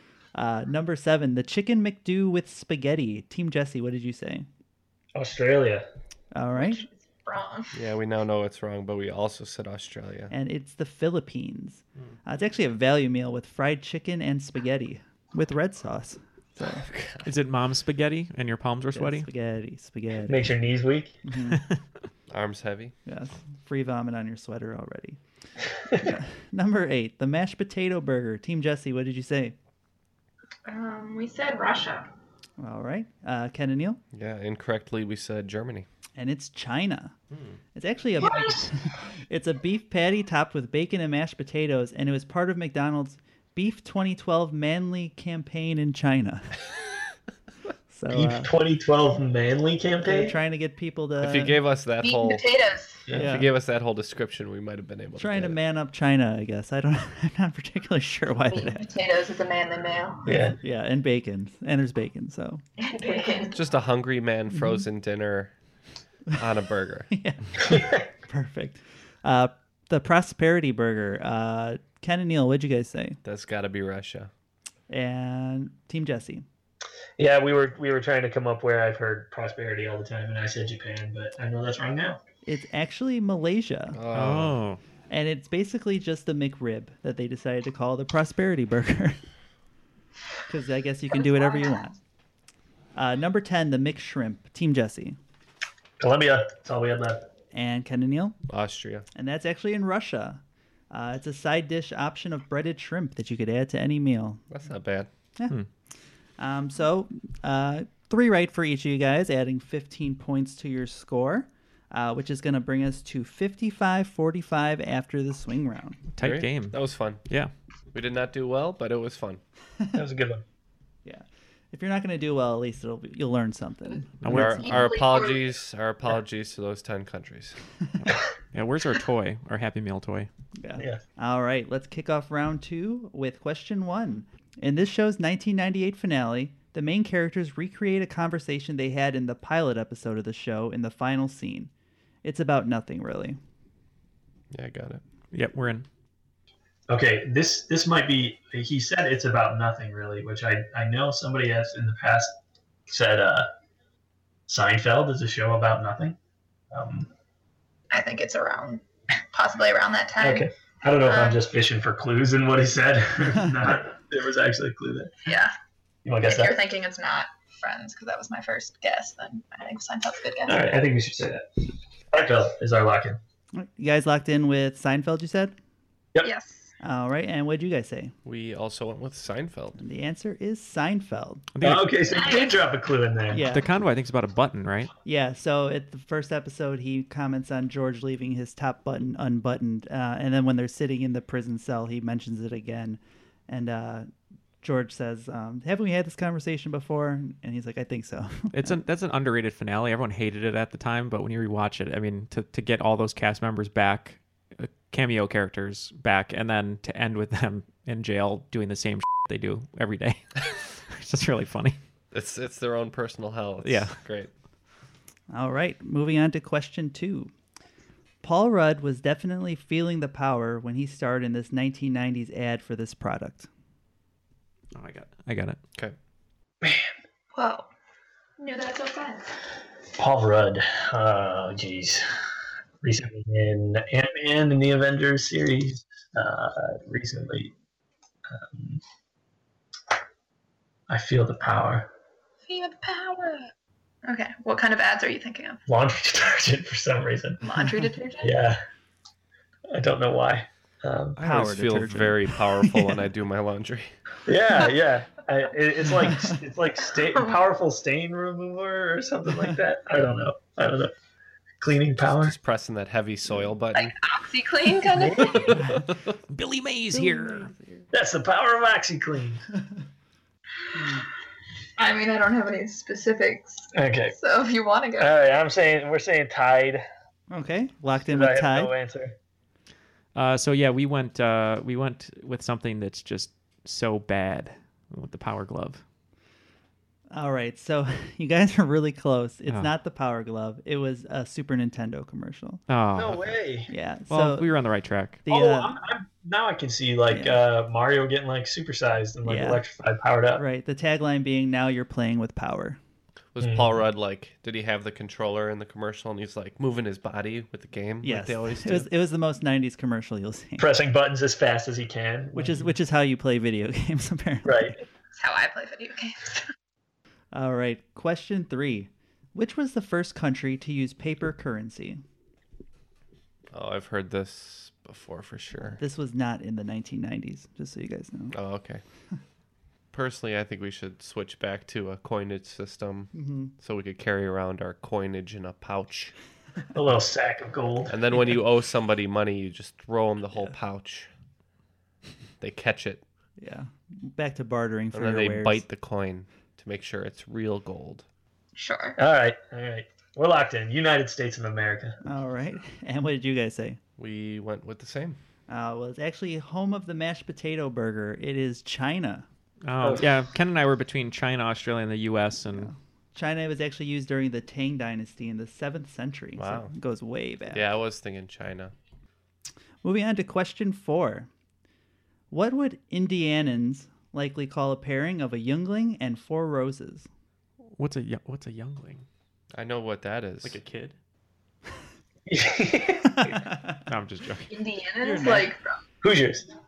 Uh, number seven, the chicken McDo with spaghetti. Team Jesse, what did you say? Australia. All right. Wrong. Yeah, we now know it's wrong, but we also said Australia. And it's the Philippines. Uh, it's actually a value meal with fried chicken and spaghetti with red sauce. So, Is it mom's spaghetti and your palms are sweaty? Spaghetti, spaghetti. Makes your knees weak. Arms heavy. Yes. Free vomit on your sweater already. Yeah. Number eight, the mashed potato burger. Team Jesse, what did you say? Um, we said Russia. All right. Uh, Ken and Neil? Yeah, incorrectly we said Germany. And it's China. Hmm. It's actually a it's a beef patty topped with bacon and mashed potatoes, and it was part of McDonald's Beef 2012 Manly campaign in China. so Beef uh, 2012 Manly they're campaign. trying to get people to if you gave us that Beef whole potatoes. Yeah, If Uh, Yeah. you gave us that whole description, we might have been able trying to. to get man up China. I guess I don't. I'm not particularly sure why they. Potatoes is a manly male. Yeah. Yeah, and bacon, and there's bacon. So And it. bacon. Just a hungry man Mm-hmm. frozen dinner on a burger. perfect. Uh, the prosperity burger. Uh, Ken and Neil, what'd you guys say? That's got to be Russia. And Team Jesse. Yeah, we were we were trying to come up where I've heard prosperity all the time, and I said Japan, but I know that's wrong now. It's actually Malaysia. Oh. And it's basically just the McRib that they decided to call the prosperity burger. Because I guess you can do whatever you want. Uh, number 10, the McShrimp. Team Jesse. Colombia. That's all we had left. And Ken and Neil. Austria. And that's actually in Russia. Uh, it's a side dish option of breaded shrimp that you could add to any meal. That's not bad. Yeah. Um, so uh, three right for each of you guys, adding 15 points to your score, uh, which is going to bring us to 55 45 after the swing round. Tight Great. game. That was fun. Yeah. We did not do well, but it was fun. That was a good one. Yeah. If you're not going to do well, at least it'll be, you'll learn something. Our, our apologies. Our apologies to those ten countries. Yeah, where's our toy? Our Happy Meal toy. Yeah. Yeah. All right, let's kick off round two with question one. In this show's 1998 finale, the main characters recreate a conversation they had in the pilot episode of the show in the final scene. It's about nothing, really. Yeah, I got it. Yep, we're in. Okay, this this might be. He said it's about nothing really, which I I know somebody has in the past said uh, Seinfeld is a show about nothing. Um, I think it's around, possibly around that time. okay, Um, I don't know if I'm just fishing for clues in what he said. Not- there was actually a clue there. Yeah. You want to guess if you're that? thinking it's not Friends, because that was my first guess, then I think Seinfeld's a good guess. All right, I think we should say that. Seinfeld is our lock-in. You guys locked in with Seinfeld, you said? Yes. All right, and what'd you guys say? We also went with Seinfeld. The answer is Seinfeld. I think Oh, okay, so you did drop a clue in there. Yeah. The convo, I think, is about a button, right? Yeah, so at the first episode, he comments on George leaving his top button unbuttoned, uh, and then when they're sitting in the prison cell, he mentions it again, and uh, George says, um, "Haven't we had this conversation before?" And he's like, "I think so." It's an that's an underrated finale. Everyone hated it at the time, but when you rewatch it, I mean, to to get all those cast members back, uh, cameo characters back, and then to end with them in jail doing the same they do every day, it's just really funny. It's it's their own personal hell. It's Yeah. great. All right, moving on to question two. Paul Rudd was definitely feeling the power when he starred in this 1990s ad for this product. Oh my god, I got it. Okay. Whoa. Knew that so fast. Paul Rudd. Oh, geez. Recently in Ant Man and the Avengers series. Uh, recently, um, I feel the power. Feel the power. Okay, what kind of ads are you thinking of? Laundry detergent for some reason. Laundry detergent? Yeah, I don't know why. Um, I always Power feel detergent. very powerful when I do my laundry. yeah, yeah. I, it, it's like it's like sta- powerful stain remover or something like that. I don't know. I don't know. Cleaning power. Just pressing that heavy soil button. OxyClean kind of thing? Billy Mays here. That's the power of OxyClean. I mean, I don't have any specifics, Okay. so if you want to go. All right. I'm saying we're saying Tide. Okay, locked in I with have Ty. no answer. Uh, so yeah, we went uh, we went with something that's just so bad We went with the power glove. All right, so you guys are really close. It's Oh. not the Power Glove. It was a Super Nintendo commercial. Oh, No way. Yeah. Well, so we were on the right track. the, oh, uh, I'm, I'm, now I can see like uh, Mario getting like supersized and like Yeah. electrified, powered up. right. The tagline being "Now you're playing with power." Was Paul Rudd like? Did he have the controller in the commercial and he's like moving his body with the game? Yes. like they always it do. was. It was the most '90s commercial you'll see. Pressing buttons as fast as he can. Which is which is how you play video games apparently. Right. That's how I play video games. All right. Question three: Which was the first country to use paper currency? Oh, I've heard this before for sure. This was not in the 1990s, just so you guys know. Oh, okay. Personally, I think we should switch back to a coinage system Mhm. so we could carry around our coinage in a pouch. A little sack of gold. And then when you owe somebody money, you just throw them the whole pouch. They catch it. Yeah. Back to bartering for And then your they wares. bite the coin to make sure it's real gold. Sure. All right, all right. We're locked in. United States of America. All right. And what did you guys say? We went with the same. Uh, well, it's actually home of the mashed potato burger. It is China. Oh, yeah, Ken and I were between China, Australia, and the U.S. and China was actually used during the Tang Dynasty in the 7th century. Wow. So it goes way back. Yeah, I was thinking China. Moving on to question four. What would Indianans likely call a pairing of a youngling and four roses? what's a yo- what's a youngling? I know what that is. Like a kid? No, I'm just joking. Indiana is like from Hoosiers.